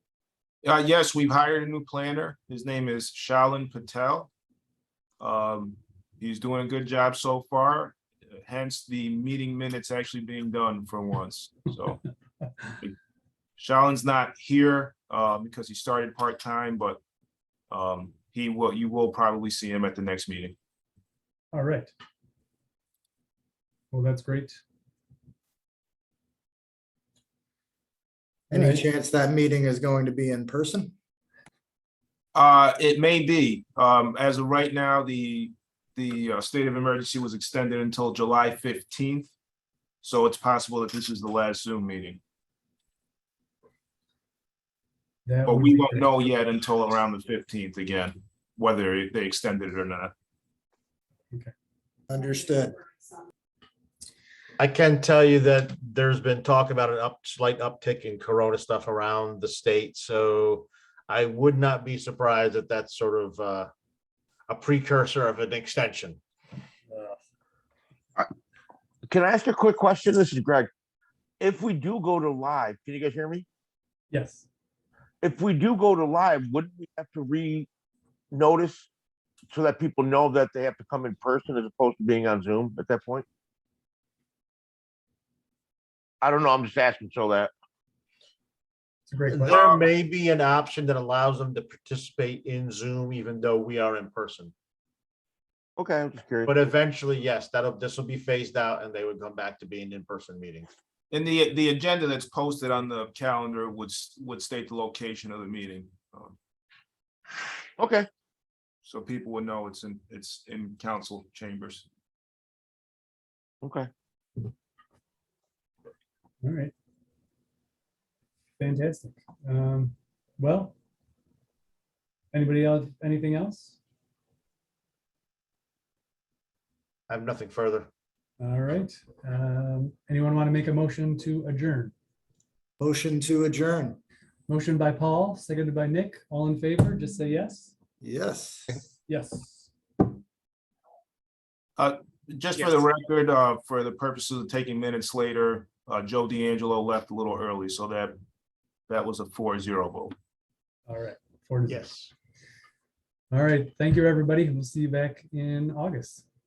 Uh, yes, we've hired a new planner. His name is Shalin Patel. Um, he's doing a good job so far, hence the meeting minutes actually being done for once, so. Shalin's not here, uh, because he started part-time, but, um, he will, you will probably see him at the next meeting. All right. Well, that's great. Any Right. chance that meeting is going to be in person? Uh, it may be, um, as of right now, the, the uh, state of emergency was extended until July fifteenth. So it's possible that this is the last Zoom meeting. That But would we be won't great. know yet until around the fifteenth again, whether they extended it or not. Understood. I can tell you that there's been talk about an up, slight uptick in Corona stuff around the state, so I would not be surprised that that's sort of uh, a precursor of an extension. Can I ask a quick question? This is Greg. If we do go to live, can you guys hear me? Yes, If we do go to live, wouldn't we have to re-notice so that people know that they have to come in person as opposed to being on Zoom at that point? I don't know. I'm just asking so that, it's a great question. There may be an option that allows them to participate in Zoom even though we are in person. okay, I'm just curious. But eventually, yes, that'll, this will be phased out and they would come back to being in-person meetings. And the, the agenda that's posted on the calendar would, s- would state the location of the meeting. um, Okay, So people would know it's in, it's in council chambers. okay. All right. Fantastic. Um, well. Anybody else, anything else? I have nothing further. All right. Um, anyone want to make a motion to adjourn? Motion to adjourn. Motion by Paul, seconded by Nick. All in favor, just say yes. Yes. Yes. Just for the record, uh, for the purposes of taking minutes later, uh, Joe D'Angelo left a little early, so that, that was a four zero vote. All right. Four to zero. Yes. All right. Thank you, everybody. and We'll see you back in August.